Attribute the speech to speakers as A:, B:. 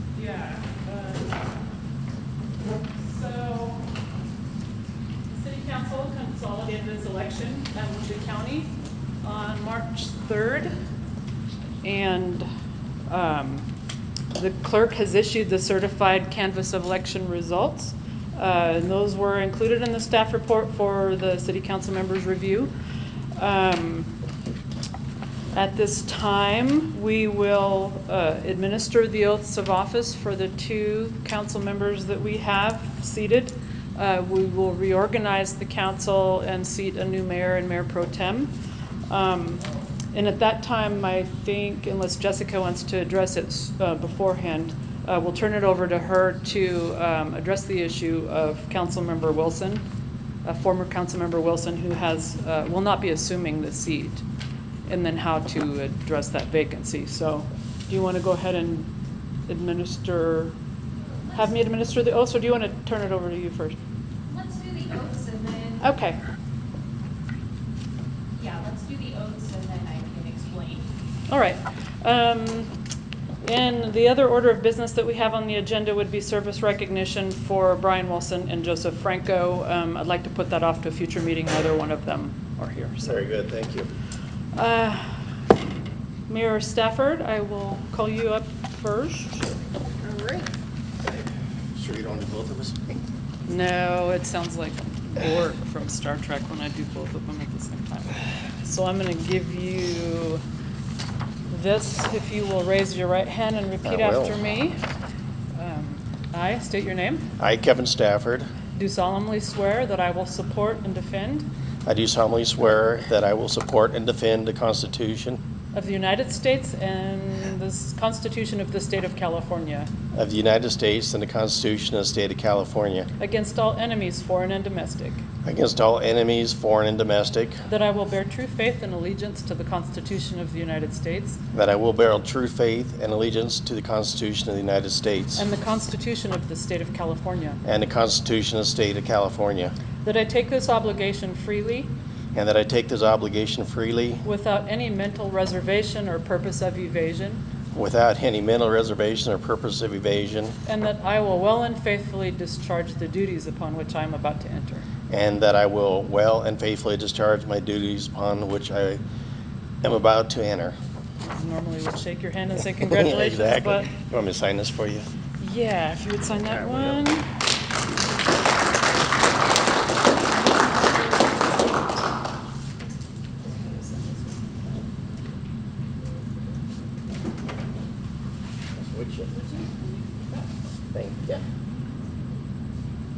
A: Yeah. um, So, City Council consolidated its election at Wichita County on March 3rd. And um, the clerk has issued the certified canvass of election results. Uh, And those were included in the staff report for the city council members' review. Um, at this time, we will uh, administer the oaths of office for the two council members that we have seated. Uh, We will reorganize the council and seat a new mayor and mayor pro tem. Um, And at that time, I think, unless Jessica wants to address it uh, beforehand, uh, we'll turn it over to her to um, address the issue of Councilmember Wilson, a former Councilmember Wilson who has, uh, will not be assuming the seat and then how to address that vacancy. So do you want to go ahead and administer, have me administer the oath, or do you want to turn it over to you first?
B: Let's do the oaths and then.
A: Okay.
B: Yeah, let's do the oaths and then I can explain.
A: All right. Um, And the other order of business that we have on the agenda would be service recognition for Brian Wilson and Joseph Franco. Um, I'd like to put that off to a future meeting, neither one of them are here, so.
C: Very good, thank you.
A: Uh, Mayor Stafford, I will call you up first.
D: All right.
C: Sure you don't do both of us?
A: No, it sounds like Borg from Star Trek when I do both of them at the same time. So I'm going to give you this, if you will raise your right hand and repeat
C: I will.
A: after me. Um, I state your name.
C: I, Kevin Stafford,
A: Do solemnly swear that I will support and defend
C: I do solemnly swear that I will support and defend the Constitution
A: of the United States and the s- Constitution of the State of California
C: of the United States and the Constitution of the State of California
A: against all enemies, foreign and domestic.
C: against all enemies, foreign and domestic,
A: That I will bear true faith and allegiance to the Constitution of the United States
C: that I will bear true faith and allegiance to the Constitution of the United States
A: And the Constitution of the State of California.
C: and the Constitution of the State of California,
A: That I take this obligation freely,
C: and that I take this obligation freely
A: without any mental reservation or purpose of evasion,
C: without any mental reservation or purpose of evasion,
A: and that I will well and faithfully discharge the duties upon which I am about to enter.
C: And that I will well and faithfully discharge my duties upon which I am about to enter.
A: Normally would shake your hand and say congratulations,
C: Exactly.
A: but
C: You want me to sign this for you?
A: yeah, if you would sign that
C: I
A: one.
C: will. Thank you.